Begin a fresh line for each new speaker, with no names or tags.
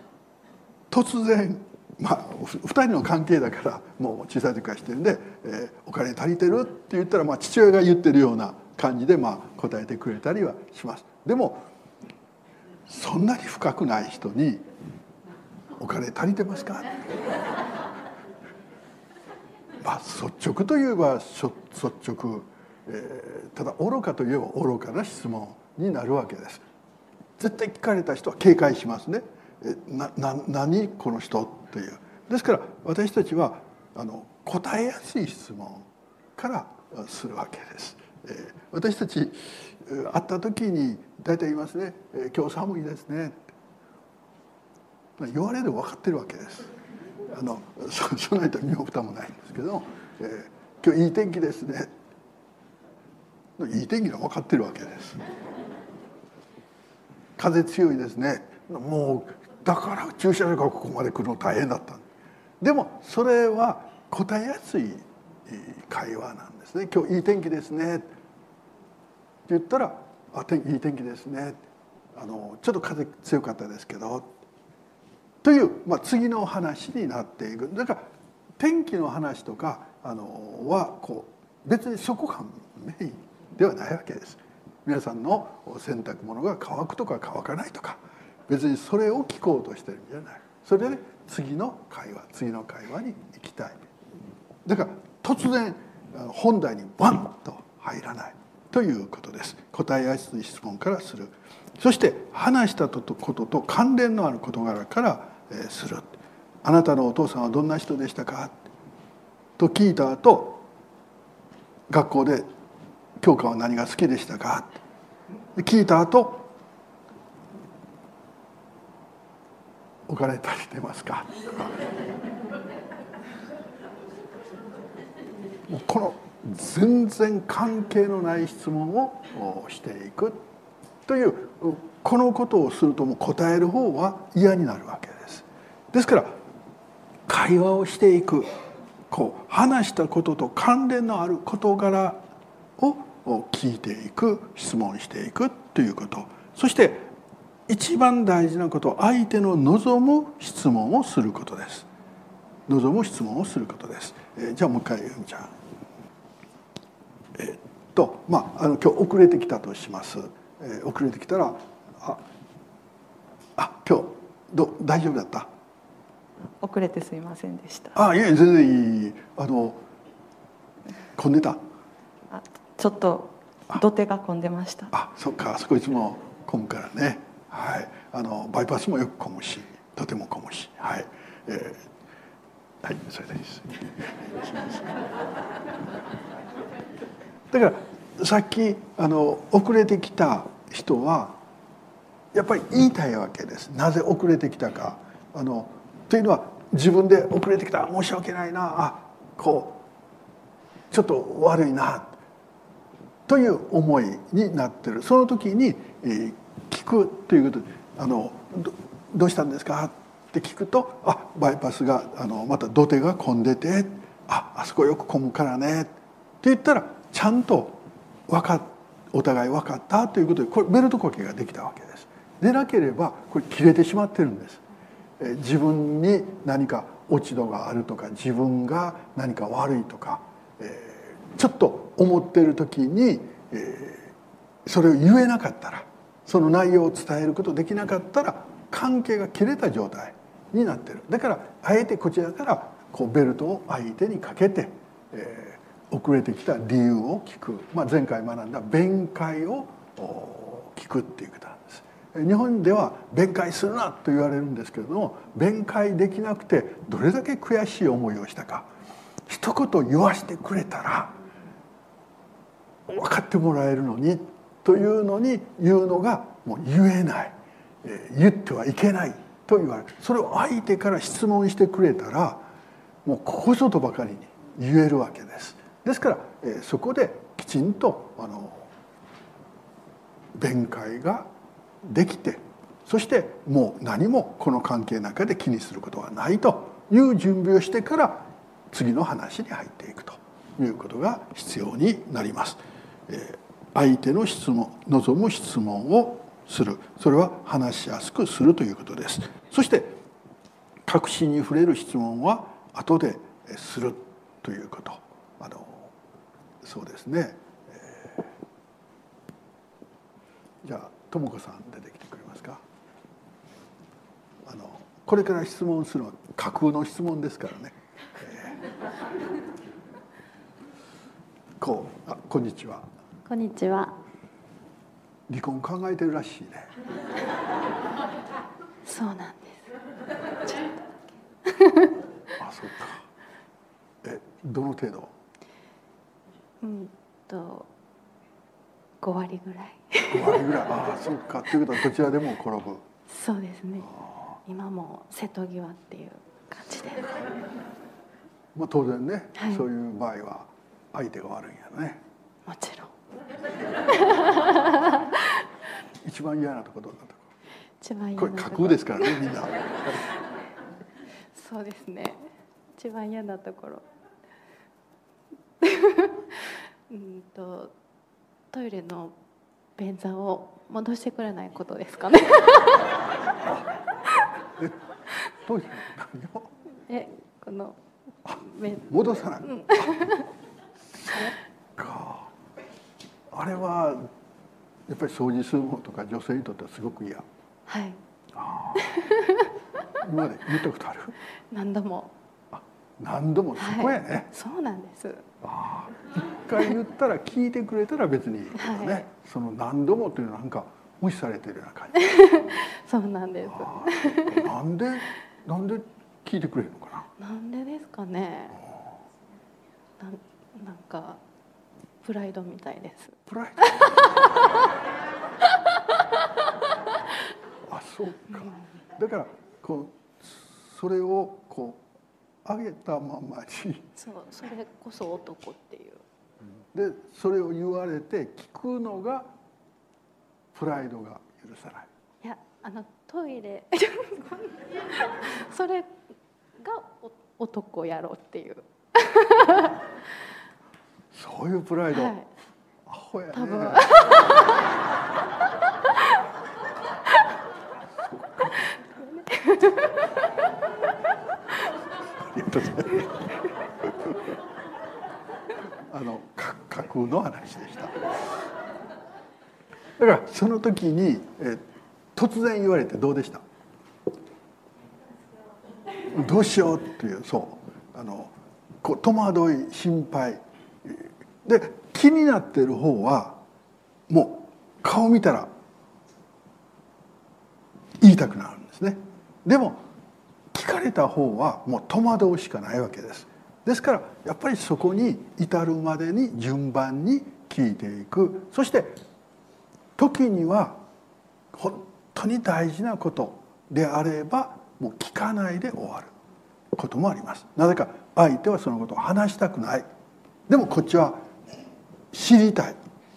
突然まあ2人の関係だからもう小さい時からしてるんで、えー「お金足りてる?」って言ったら、まあ、父親が言ってるような感じで、まあ、答えてくれたりはしますでもそんなに深くない人にお金足りてますか? 」まあ率直といえば率直、えー、ただ愚かといえば愚かな質問になるわけです。絶対聞かれた人は警戒しますね。なな何この人という。ですから私たちはあの答えやすい質問からするわけです。え、私たち会った時に大体言いますね「、今日寒いですね」言われる分かってるわけです。あのそ そないと身も蓋もないんですけど、えー、今日いい天気ですね。いい天気が分かってるわけです。風強いですね。もうだから駐車場がここまで来るの大変だった。でもそれは答えやすい会話なんですね。今日いい天気ですね。って言ったら「あ天いい天気ですね」あのちょっと風強かったですけど。という、まあ、次の話になっていく。だから天気の話とかあのはこう別にそこがメインではないわけです。皆さんの洗濯物が乾くとか乾かないとか。別にそれを聞こうとしてるんじゃない。それで次の会話次の会話に行きたい。だから突然本題にバンと入らないということです。答えやすい質問からする。そして話したことと関連のある事柄からする。あなたのお父さんはどんな人でしたか？と聞いた後学校で教科は何が好きでしたか？聞いた後お金足りてますか？この全然関係のない質問をしていくというこのことをするともう答える方は嫌になるわけです。ですから会話をしていくこう話したことと関連のある事柄を聞いていく質問していくということそして一番大事なこと相手の望む質問をすることです。望む質問をすることです、えー、じゃあもう一回ゆみちゃんえー、っとまああの今日遅れてきたとします、えー、遅れてきたらああ今日ど大丈夫だった？
遅れてすいませんでした。
あいえ全然いい。あの混んでた？
あちょっと土手が混んでました。
あそっかあそこいつも混むからねはい。あのバイパスもよく混むしとても混むしはい、えー、はいそれです。だからさっきあの遅れてきた人はやっぱり言いたいわけです。なぜ遅れてきたか。あのというのは自分で遅れてきた。申し訳ないな。あこうちょっと悪いな。という思いになってる。その時に、えー、聞くということで「あのどうしたんですか?」って聞くと「あバイパスがあのまた土手が混んでてああそこよく混むからね」って言ったらちゃんと分かお互い分かったということでこれベルトコケができたわけです。でなければこれ切れてしまってるんです。自分に何か落ち度があるとか自分が何か悪いとか、えー、ちょっと思ってる時に、えー、それを言えなかったらその内容を伝えることできなかったら関係が切れた状態になってるだからあえてこちらからこうベルトを相手にかけて、えー、遅れてきた理由を聞く、まあ、前回学んだ弁解を聞くっていうことなんです。日本では弁解するなと言われるんですけれども弁解できなくてどれだけ悔しい思いをしたか一言言わしてくれたら分かってもらえるのにというのに言うのがもう言えない言ってはいけないと言われるそれを相手から質問してくれたらもうここぞとばかりに言えるわけです。ですからそこできちんとあの弁解ができてそしてもう何もこの関係の中で気にすることはないという準備をしてから次の話に入っていくということが必要になります。え相手の質問望む質問をする。それは話しやすくするということです。そして確信に触れる質問は後でするということ。あのそうですね、えー、じゃあとも子さん出てきてくれますか？あのこれから質問するのは架空の質問ですからね、えー、こうあこんにちは。
こんにちは。
離婚考えてるらしいね。
そうなんです。
あ、そっか。え、どの程度？
うんと。五割ぐらい。
五割ぐらい？あ、そっか。ということは、どちらでも転ぶ。
そうですね。今も瀬戸際っていう感じで。
まあ、当然ね、はい、そういう場合は。相手が悪いんやね。
もちろん。
一番嫌なところどんなとこ？
一番嫌
こ。れ架空ですからねみんな。
そうですね。一番嫌なところ。うんとトイレの便座を戻してくれないことですかね。
えトイレ
えこの
戻さない、うん、かあれはやっぱり掃除する方とか女性にとってはすごく嫌。
はい。
あ今まで言ったことある？
何度も。
何度もそこやね、はい、
そうなんです。
ああ一回言ったら聞いてくれたら別にいいけどね、はい、その何度もっていうのはなんか無視されてるような感じ。
そうなんです。
なんでなんで聞いてくれるのか
な。なんでですかね。なんなんかプライドみたいです。
プライド？あそうか、だからこうそれをこう上げたままに。
そうそれこそ男っていう。
でそれを言われて聞くのがプライドが許さない。
いやあのトイレ。それが男やろうっていう
そういうプライド、
はい。
アホやね。
多分。
あのか架空の話でした。だからその時に、え突然言われてどうでした？どうしようっていうそう。あのこう戸惑い心配で気になってる方はもう顔見たら言いたくなるんですね。でも聞かれた方はもう戸惑うしかないわけです。ですからやっぱりそこに至るまでに順番に聞いていく。そして時には本当に大事なことであればもう聞かないで終わる。こともあります。なぜか相手はそのことを話したくない。でもこっちは知りたい。